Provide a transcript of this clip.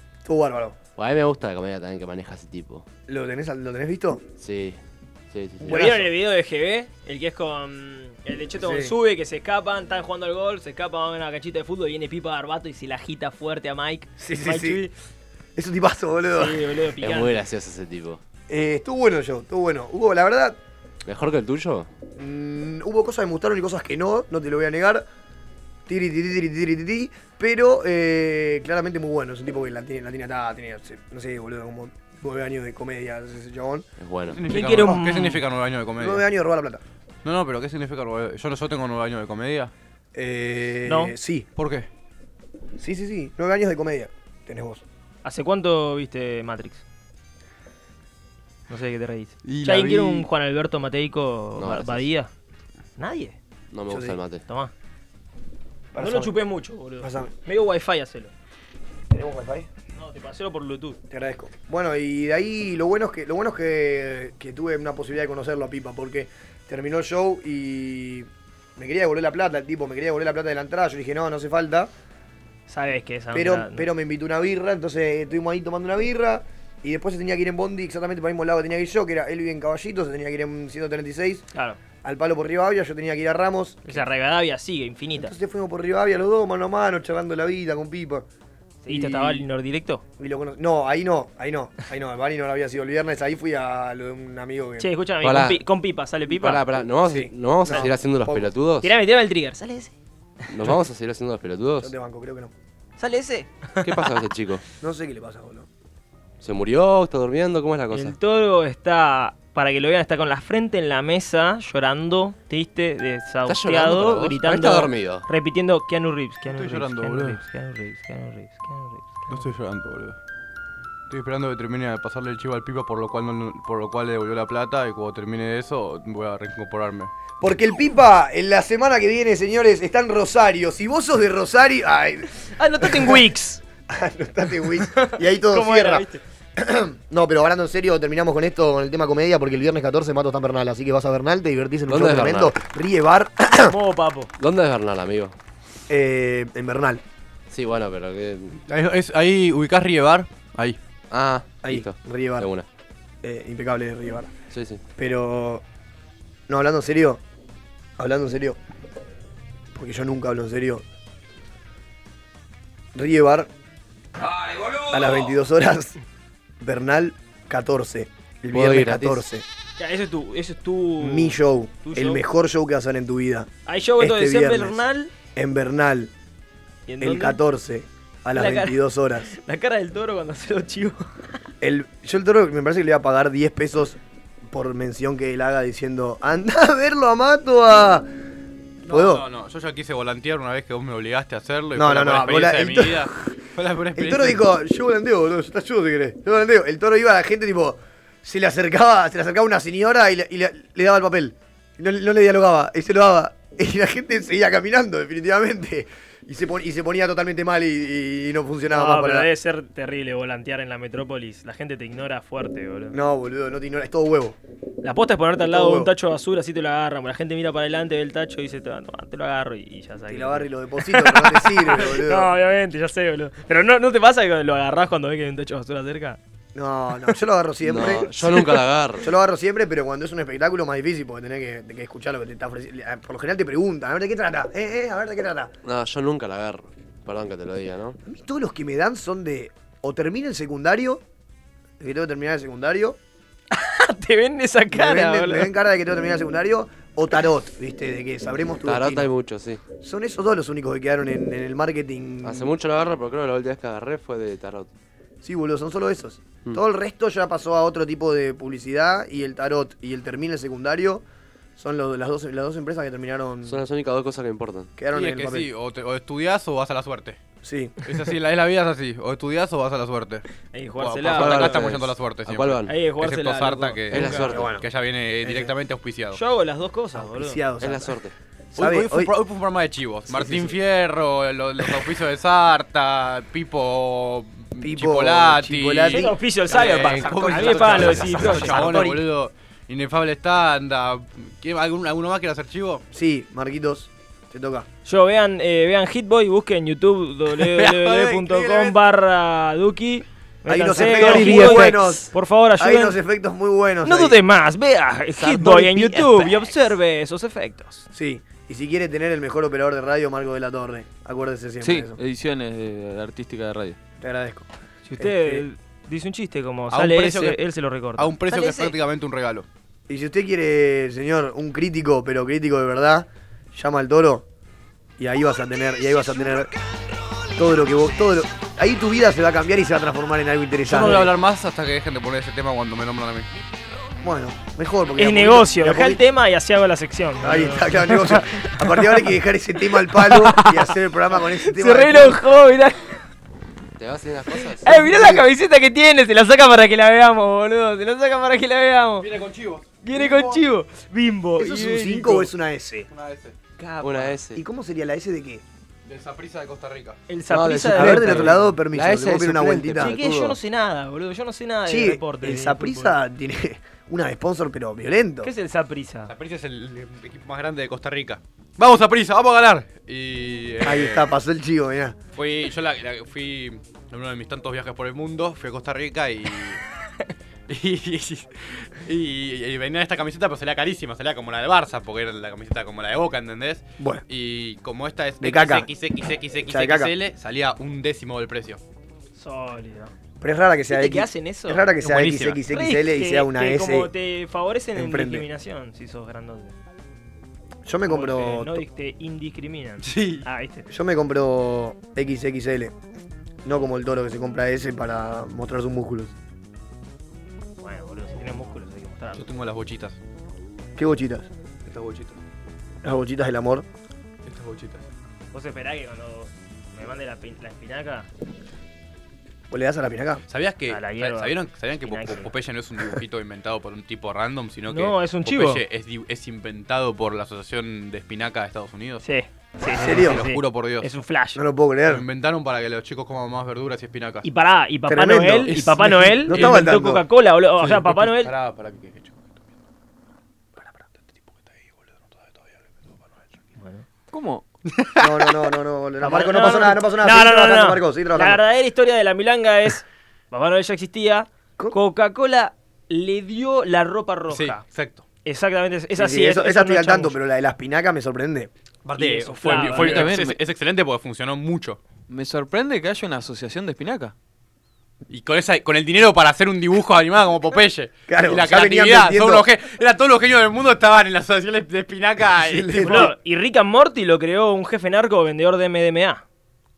Estuvo bárbaro. Bueno, a mí me gusta la comedia también que maneja ese tipo. ¿Lo tenés, al- ¿Lo tenés visto? Sí, sí, sí. sí. ¿Lo ¿Vieron el video de GB? El que es con el de Cheto Sí. con Sube, que se escapan, están jugando al gol, se escapan, van a una canchita de fútbol, viene Pipa Garbato y se la agita fuerte a Mike. Sí, sí, Mike sí. Chuy. Es un tipazo, boludo. Sí, boludo, es picante. muy gracioso ese tipo. Eh, estuvo bueno yo, estuvo bueno. Hugo, la verdad, ¿Mejor que el tuyo? Mm, hubo cosas que me gustaron y cosas que no, no te lo voy a negar. Tiri, tiri, tiri, tiri, tiri, tiri. pero eh, claramente muy bueno. Es un tipo que la tiene, la tiene atada, tiene, no sé, boludo, como nueve años de comedia, ese chabón. Es bueno. ¿Qué significa quiere nueve- un- ¿Qué significa nueve años de Nueve comedia? años de robar la plata. No, no, pero ¿qué significa nueve Yo no yo tengo nueve años de comedia. Eh, No. Sí, ¿Por qué? sí, sí, sí. Nueve años de comedia tenés vos. ¿Hace cuánto viste Matrix? No sé de qué te reís. Y la ¿Ya alguien quiere vi- un Juan Alberto Mateico No, Ba- gracias. Badía? ¿Nadie? No me Yo gusta sí. el mate. Tomá. Pasame. No lo chupé mucho, boludo. Pasame. Medio wifi hacelo. ¿Tenemos wifi? No, te paselo por Bluetooth. Te agradezco. Bueno, y de ahí lo bueno es que lo bueno es que, que tuve una posibilidad de conocerlo a Pipa, porque terminó el show y me quería devolver la plata, el tipo me quería devolver la plata de la entrada, yo dije, no, no hace falta. Sabes que esa Pero, onda- pero me invitó una birra, entonces estuvimos ahí tomando una birra. Y después se tenía que ir en Bondi exactamente para el mismo lado que tenía que ir yo, que era él vive en Caballito, se tenía que ir en 136, Claro. al palo por Rivadavia, yo tenía que ir a Ramos. Esa Rivadavia sigue, infinita. Entonces fuimos por Rivadavia los dos, mano a mano, charlando la vida con Pipa. ¿Seguiste hasta Valinor directo? y lo cono- No, ahí no, ahí no, ahí no, el Bali no lo había sido el viernes, ahí fui a lo de un amigo que... Che, escúchame, Pará. con, pi- con pipa, sale pipa. Pará, pará, ¿nos vamos, Sí. a, nos vamos a No, seguir haciendo los poco. pelotudos? Tirame, tirame el trigger. Sale ese. ¿Nos vamos a seguir haciendo los Yo pelotudos? te banco, creo que no. Sale ese. ¿Qué pasa con ese chico? No sé qué le pasa, boludo. ¿Se murió? ¿Está durmiendo? ¿Cómo es la cosa? El toro está, para que lo vean, está con la frente en la mesa, llorando, triste, llorando para desahuciado, vos? gritando. Está dormido. Repitiendo Keanu Reeves, Keanu Estoy Reeves. llorando, Keanu boludo. Reeves, Keanu Reeves, Keanu Reeves, Keanu Reeves. Keanu No estoy llorando, boludo. Estoy esperando que termine de pasarle el chivo al pipa, por lo cual, no- por lo cual le devolvió la plata. Y cuando termine eso, voy a reincorporarme. Porque el Pipa, en la semana que viene, señores, está en Rosario. Si vos sos de Rosario... Ay, Reeves. Ah, Anotate en Wix. anotate, Wiz. Y ahí todo cierra. No, pero hablando en serio, terminamos con esto, con el tema comedia, porque el viernes 14 Mato está en Bernal, así que vas a Bernal, te divertís en un show ¿Dónde es tremendo. Ríe Bar Modo papo. ¿Dónde es Bernal, amigo? eh, en Bernal. Sí, bueno, pero que... Ahí, es, ahí ubicás Riebar. Ahí. Ah, Ahí, listo. Ríe Bar. De una. Eh, impecable Ríe Bar. Sí, sí. Pero. No, hablando en serio. Hablando en serio. Porque yo nunca hablo en serio. Ríe Bar a las 22 horas. Bernal 14. El ¿Puedo viernes ir gratis? 14. Ya, ese es tu, ese es tu. Mi show. ¿Tu El show? mejor show que vas a hacer en tu vida. Hay show entonces este en viernes. Bernal. En Bernal. ¿Y en El dónde? 14 a las La cara. 22 horas. La cara del toro cuando hace los chivos. El, yo el toro me parece que le voy a pagar 10 pesos por mención que él haga diciendo, anda a verlo a Matua. No, ¿Puedo? No, no, yo ya quise volantear una vez que vos me obligaste a hacerlo. Y No, fue la no, no, mejor experiencia de mi vola- vida. El toro dijo, yo volanteo, boludo, yo te ayudo si querés. Yo volanteo. El toro iba a la gente, tipo, se le acercaba, se le acercaba una señora y le, y le- le daba el papel. No, no le dialogaba, y se lo daba. Y la gente seguía caminando, definitivamente. Y se, pon- y se ponía totalmente mal y, y no funcionaba No, más pero para debe ser terrible volantear en la metrópolis. La gente te ignora fuerte, boludo. No, boludo, no te ignora, es todo huevo. La posta es ponerte al lado Todo de un huevo. tacho de basura, así te lo agarran. La gente mira para adelante, ve el tacho y dice, "Toma, toma, te lo agarro y, y ya sabes. Te lo agarro y lo deposito, pero no te sirve, boludo. No, obviamente, ya sé, boludo. Pero no, ¿no te pasa que lo agarrás cuando ves que hay un tacho de basura cerca? No, no, yo lo agarro siempre. No, yo nunca la agarro. Yo lo agarro siempre, pero cuando es un espectáculo es más difícil porque tenés que, que escuchar lo que te está ofreciendo. Por lo general te preguntan, a ver de qué trata, eh, eh, a ver de qué trata. No, yo nunca la agarro. Perdón que te lo diga, ¿no? A mí todos los que me dan son de o termina el secundario, de que tengo que terminar el secundario, te ven esa me, cara, venden- me boludo. ven cara de que tengo que terminar el secundario, o tarot, viste, de que sabremos tu Tarot destino. hay mucho, sí. Son esos dos los únicos que quedaron en, en el marketing. Hace mucho la agarro, pero creo que la última vez que agarré fue de tarot. Sí, boludo, son solo esos. Mm. Todo el resto ya pasó a otro tipo de publicidad y el tarot y el termina el secundario son lo- las, dos, las dos empresas que terminaron, Son las únicas dos cosas que importan. quedaron Y en es el que papel. sí, o, te- o estudias o vas a la suerte. Sí. Es así, la, es la vida es así. O estudias o vas a la suerte. Hay Acá- que ¿A cuál jugársela. van acá estamos ustedes? yendo a la suerte ¿A siempre. cuál van? Hay que jugársela. Excepto Sarta, loco. que, Es la que- suerte. que ya viene directamente auspiciado. Yo hago las dos cosas, boludo. Auspiciados, Es la ¿sabes? suerte. Hoy, ¿Sabe? hoy fue, un Hoy- pro- hoy fue un programa de chivos. Martín sí, sí. Fierro, lo- los, auspicios de Sarta, Pipo, Pipo, Chipolati. Chipolati. Yo no auspicio el Eh, Cyberpunk. ¿cómo A mí se me pagan llama? los de Esos chabones, Sartori. boludo. Inefable estándar. ¿Quién- algún- ¿Alguno más quiere hacer chivo? Sí, Marquitos, te toca. Yo vean, eh, vean Hitboy, busquen en YouTube www.com barra Duki. Hay unos Métanse, efectos vean muy Hitboy. buenos. Por favor, Hay ayuden. unos efectos muy buenos. No ahí. dudes más, vea Hitboy en YouTube Este. y observe esos efectos. Sí. Y si quiere tener el mejor operador de radio, Marco de la Torre. Acuérdese siempre Sí, de eso. ediciones de, de artística de radio. Te agradezco. Si usted Este, dice un chiste como un sale precio ese, que- él se lo recorta. A un precio Dale que es ese. prácticamente un regalo. Y si usted quiere, señor, un crítico, pero crítico de verdad, llama al toro y ahí vas a tener, y ahí vas a tener todo lo que vos, todo lo- ahí tu vida se va a cambiar y se va a transformar en algo Yo no interesante. voy a hablar más hasta que dejen de poner ese tema cuando me nombran a mí. Bueno, mejor porque Es de a poquito- negocio, de a dejá el poquito- tema y así hago la sección. Ahí está, claro, negocio. A partir de ahora hay que dejar ese tema al palo y hacer el programa con ese tema. Se re de- enojó, mirá. ¿Te vas a ir las cosas? Eh, mirá la camiseta que tiene, se la saca para que la veamos, boludo. Se la saca para que la veamos. Viene con chivo. Viene con chivo. Bimbo. ¿Eso es un ibérico. 5 o es una S? Una S. Una S. ¿Y cómo sería la S de qué? De Saprisa de Costa Rica. El No, Saprisa de A de ver, suplente. del otro lado, permiso, La te S puedo de pedir una suplente, vueltita. chico. Che, yo no sé nada, boludo. Yo no sé nada de Sí, deporte. el de Saprisa tiene un sponsor, pero violento. fútbol. ¿Qué es el Saprisa? Saprisa es el, el equipo más grande de Costa Rica. Vamos Saprisa, vamos a ganar. Y eh, Ahí está, pasó el chivo, mirá. Fui, yo la, la- fui en uno de mis tantos viajes por el mundo, fui a Costa Rica y. Y, y- y venía esta camiseta, pero salía carísima, salía como la de Barça, porque era la camiseta como la de Boca, ¿entendés? Bueno, Y como esta es De caca. Ya de caca. XXXXXXL, salía un décimo del precio. Sólido. pero es rara que sea ¿Viste que X- hacen eso? Es rara que Es sea buenísima. XXXL y sea una que Como S. te favorecen en enfrente. discriminación si sos grandote. Yo me Porque compro. No dis- te indiscriminan. Sí. Ah, viste. Yo me compro XXL. No como el toro que se compra S para mostrar sus músculos. Bueno, boludo, si tienes músculos hay que mostrarlo. Yo tengo las bochitas. ¿Qué bochitas? Estas bochitas. Las bochitas del amor. Estas bochitas. Vos esperás que cuando me mande la, pin- la espinaca. ¿O le das a la pinaca? ¿Sabías que, A Ah, la sab- hierba. ¿sabieron, sabían que Po- Espinaca. Po- Popeye no es un dibujito inventado por un tipo random, sino que No, es un chivo. Popeye es, di- es inventado por la Asociación de Espinaca de Estados Unidos? Sí. sí ¿En serio? Te lo juro por Dios. Es un flash. No lo Lo puedo creer. inventaron para que los chicos coman más verduras y espinacas. Y pará, y Papá Tremendo. Noel, y Es- Papá Noel No estaba al inventó tanto. Coca-Cola, boludo. O Sí, sea, Papá porque- Noel. Pará, pará, que que choco. Pará, pará, este tipo que está ahí, boludo, no sabe todavía lo que es Papá Noel, tranquilo. ¿Cómo? No, no, no, no, no. no, Marco, no pasó nada, no pasó nada. No, Seguí no, no, trabajando, no. Marco, seguí La trabajando. verdadera historia de la milanga es. Papá Noel ya existía. Co- Coca-Cola le dio la ropa roja. Sí, exacto. Exactamente. Es Sí, así. sí, eso- es- esa eso no estoy al tanto, chamuyo. pero la de las pinacas me sorprende. Aparte, Y ah, eso fue- flava, fue- ¿no? También es, me- es excelente porque funcionó mucho. Me sorprende que haya una asociación de espinaca. Y con, esa, con el dinero para hacer un dibujo animado como Popeye. Claro, y la ya venían creatividad. vendiendo- son unos gen- era todos los genios del mundo estaban en la asociación de- de espinaca. y- Excelente. Boludo, y Rick and Morty lo creó un jefe narco vendedor de MDMA.